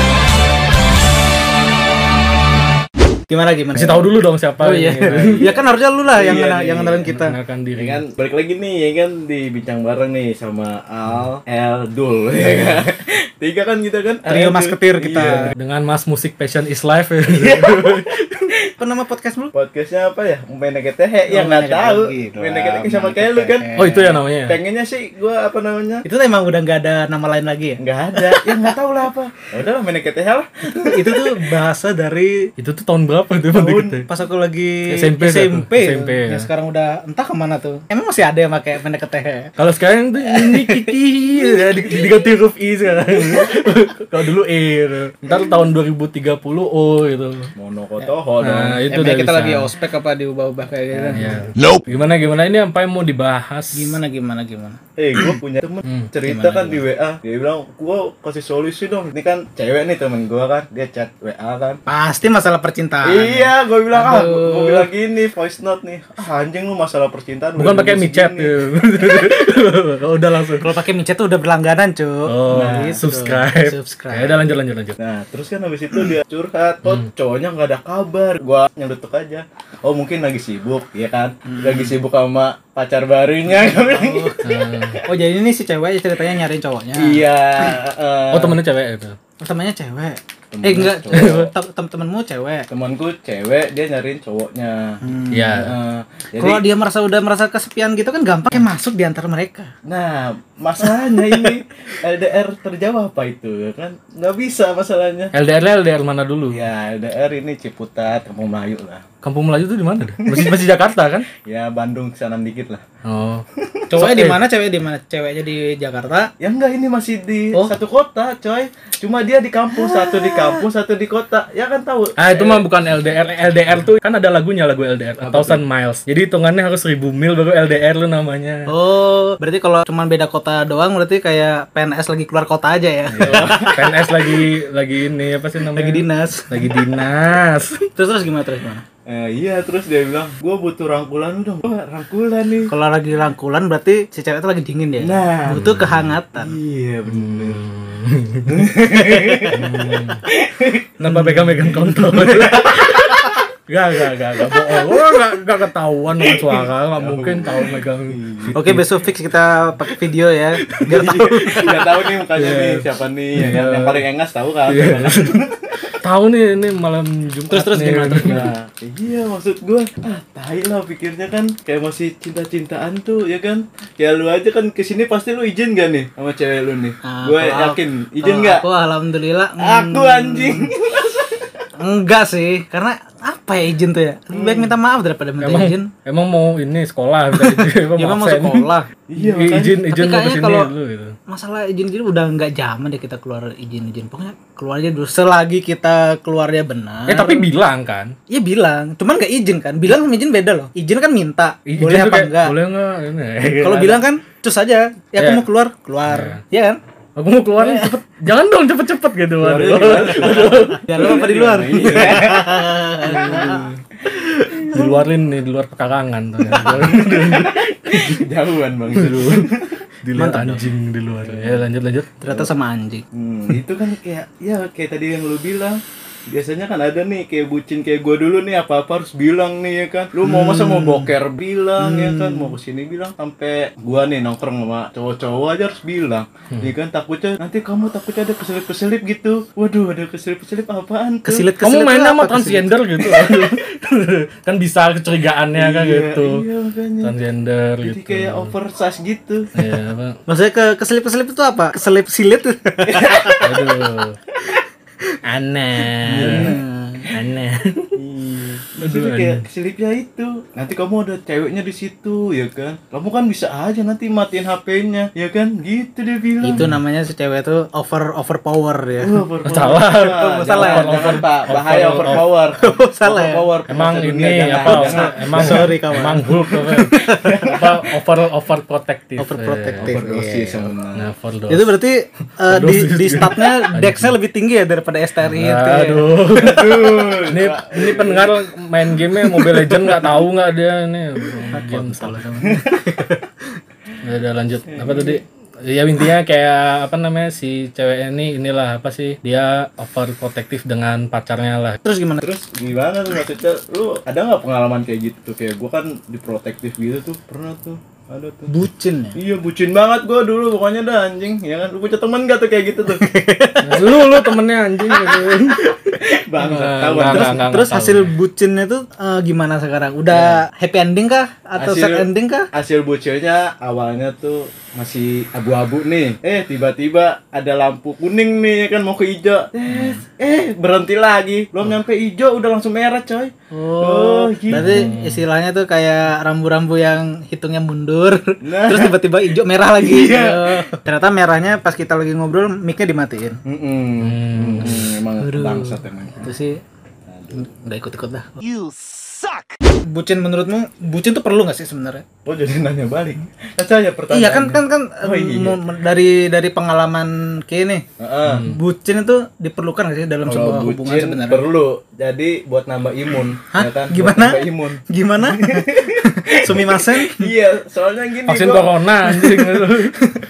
Gimana gimana? Kasih tahu dulu dong Oh siapa gitu. iya. ya kan harusnya lu lah yang Iya, kena- iya. yang kenalin kita. Kenalkan diri. Ya kan, balik lagi nih, ya kan di bincang bareng nih sama Al, El, Dul, ya kan? Tiga kan kita kan? Iya. Trio Al, masketir Dul. kita. Iya. Dengan Mas Musik Passion is Life. gitu. Iya. Apa nama podcast lu? Podcastnya apa ya? Menegetehe, ya Oh, nggak tahu. gitu lah, Menegetehe sama kayak lu kan? oh itu ya namanya. Pengennya sih gua apa namanya? Itu tuh emang udah nggak ada nama lain lagi ya. Nggak ada, ya nggak tahu lah apa. Ya udahlah Menegetehe lah. itu tuh bahasa dari Itu tuh tahun berapa tahun tuh pendekatnya? pas aku lagi SMP, SMP, satu. SMP, ya. yang sekarang udah entah kemana tuh emang masih ada yang pakai pendek ke teh Kalau sekarang tuh ini kiki ya, di- diganti huruf i sekarang. Kalau dulu e. Gitu. Ntar tahun 2030 o gitu. Ya. Monokotoho dong. Nah, itu Emang udah kita bisa. Iya, lagi ospek apa diubah-ubah kayak gitu Gimana gimana ini apa yang mau dibahas? gimana gimana gimana Eh, gue punya temen Hmm, cerita kan di WA. Dia bilang, gue kasih solusi dong. Ini kan cewek nih temen gue kan. Dia chat WA kan. pasti masalah percintaan Iya, gue bilang ah, gue bilang gini voice note nih. Ah, anjing lu masalah percintaan. Bukan udah pakai nunggu micet. ya. segini. Udah langsung. kalau pakai micet tuh udah berlangganan cu Oh, Gitu. subscribe. Subscribe. Ya udah lanjut lanjut lanjut. Nah, terus kan habis itu dia curhat, kok Hmm. cowoknya nggak ada kabar. Gua nyelutuk aja. Oh, mungkin lagi sibuk, ya kan? Hmm. Lagi sibuk sama pacar barunya. Gua bilang gitu. nah. oh jadi ini si cewek ceritanya nyariin cowoknya Iya. eh, Oh temennya cewek itu. oh, temannya cewek Temen eh enggak cowok. tem- tem- temenmu cewek temanku cewek dia nyariin cowoknya. Iya. Eh, jadi- kalau dia merasa udah merasa kesepian gitu kan gampang kayak masuk di antara mereka Nah, masalahnya ini LDR terjawab apa itu ya kan? Nggak bisa masalahnya. LDR -nya LDR mana dulu? Iya. Ya, LDR ini Ciputat, Kampung Melayu lah. Kampung Melayu tuh di mana dah? Masih masih Jakarta kan? Ya, Bandung sana dikit lah. Oh. cowoknya di eh, mana cewek di mana ceweknya di Jakarta Ya enggak, ini masih di Oh. Ah. satu kota, coy. Cuma dia di kampus, satu di kampus, satu di kota. Ya kan tahu. Ah itu mah bukan LDR, LDR tuh kan ada lagunya lagu LDR, Thousand Miles. Jadi hitungannya harus 1000 mil baru LDR lu namanya. Oh, berarti kalau cuman beda kota doang berarti kayak PNS lagi keluar kota aja ya. Iya. PNS lagi lagi ini apa sih namanya? lagi dinas. Lagi dinas. Terus terus gimana terus gimana? Eh, iya, terus dia bilang, "Gua butuh rangkulan lu dong." Gua rangkulan nih. Kalau lagi rangkulan berarti si cewek itu lagi dingin ya. Nah. Butuh kehangatan. Iya, bener. Hmm. Nambah pegang-pegang kontol. Gak, gak, gak, gak bohong. Lo gak, gak ketahuan dengan suara, gak mungkin Iya. tahu megang. Oke, besok fix kita pakai video ya. Biar tahu. Iya. Enggak tahu nih mukanya nih siapa nih ya kan? Yang paling engas tahu kan? Tahu nih ini malam Jumat. Terus, terus nih. gimana, terus Nah, iya maksud gua ah tai lah pikirnya kan kayak masih cinta-cintaan tuh ya kan ya lu aja kan kesini pasti lu izin gak nih sama cewek lu nih Nah, gue kalau- yakin izin kalau gak Aku alhamdulillah. aku, mm, anjing Enggak sih, karena apa ya izin tuh ya? Lebih baik minta maaf daripada minta Emang, izin. emang mau ini sekolah, minta izin, Ya emang emang mau mau sekolah. Iya, Iya, makanya. izin, Tapi izin mau kayaknya kesini kalau- dulu gitu. Masalah izin-izin udah nggak zaman deh kita keluar izin-izin. Pokoknya keluar aja dulu selagi kita keluarnya benar. Eh tapi bilang kan, Iya bilang, cuman nggak izin kan. Bilang sama izin beda loh. Izin kan minta, I- boleh izin tuh apa kayak, enggak. Boleh enggak? Ini, Kalau gitu. bilang kan, cus aja. Ya aku Iya. mau keluar, keluar. Iya kan? aku mau keluar Iya. nih, cepet, jangan dong cepet-cepet gitu. Waduh. Ya lu apa di luar? Iya, Di luar ini, di luar pekarangan. tuh. jauhan bang seru di luar anjing di luar ya lanjut lanjut Ternyata sama anjing. Hmm, itu kan kayak ya kayak tadi yang lu bilang biasanya kan ada nih kayak bucin kayak gua dulu nih apa apa harus bilang nih ya kan lu mau masa Hmm. mau boker bilang ya kan mau kesini bilang sampai gua nih nongkrong sama cowok-cowok aja harus bilang Hmm. ya kan takutnya nanti kamu takutnya ada keselip-keselip gitu waduh ada keselip-keselip apaan tuh Kesilit kamu kesilit main lah sama apa kesilit? transgender gitu kan bisa kecurigaannya kan Iya, gitu iya makanya transgender jadi gitu kayak oversize gitu ya apa Maksudnya ke keselip keselip itu apa? Keselip silit. aduh aneh aneh Maksudnya kayak selipnya itu. Nanti kamu ada ceweknya di situ, ya kan? Kamu kan bisa aja nanti matiin HP-nya, ya kan? Gitu dia bilang. itu namanya si cewek itu over overpower ya. Wah, Oh, overpower. Salah. ya? Nah, Salah. jangan, jangan, Pak. Bahaya Over- overpower. Salah ya? Overpower. Emang Penguasa ini dunia, jangan, apa? jangan. Emang Sorry, kawan. Emang Hulk apa? apa over over protective. Overprotective. Overdosis Iya. sama. Nah, overdosis. Itu berarti eh, di di statnya dexnya lebih tinggi ya daripada STRI itu. ya. Aduh. ini ini pendengar main game Mobile Legend nggak tahu nggak dia nih. Game salah. Udah, udah lanjut. Apa tadi? Ya intinya kayak apa namanya si cewek ini inilah apa sih dia overprotective dengan pacarnya lah. Terus gimana? Terus gimana tuh maksudnya? Lu ada nggak pengalaman kayak gitu? Kayak gua kan di protektif gitu tuh pernah tuh. Ada tuh. Bucin ya. Iya bucin banget gua dulu pokoknya dah anjing ya kan lu punya teman gak tuh kayak gitu tuh lu lu temennya anjing. bang tahu ya. Nggak, nggak, terus nggak, Terus nggak tahu. hasil bucinnya itu eh, gimana sekarang? Udah happy ending kah atau Hasil- sad ending kah? hasil bucilnya awalnya tuh masih abu-abu nih eh tiba-tiba ada lampu kuning nih ya kan mau ke hijau eh, eh berhenti lagi belum nyampe hijau udah langsung merah coy Oh, gitu. berarti istilahnya tuh kayak rambu-rambu yang hitungnya mundur, Nah. terus tiba-tiba hijau merah lagi. Iya. Oh. Ternyata merahnya pas kita lagi ngobrol, mic-nya dimatiin. Mm-mm. Hmm. Mm-mm, emang bangsat emang Itu sih nggak ikut-ikut dah. You suck. Bucin menurutmu, bucin tuh perlu nggak sih sebenarnya? oh jadi nanya balik saya pertanyaan Iya kan kan kan Oh, iya. mo- dari dari pengalaman kayak nih, Heeh. bucin itu diperlukan nggak sih dalam sebuah Kalau Hmm. hubungan bucin sebenarnya? perlu jadi buat nambah imun Hah? ya kan Buat Gimana? nambah imun Gimana? Sumimasen? iya soalnya gini Vaksin gua- corona anjing.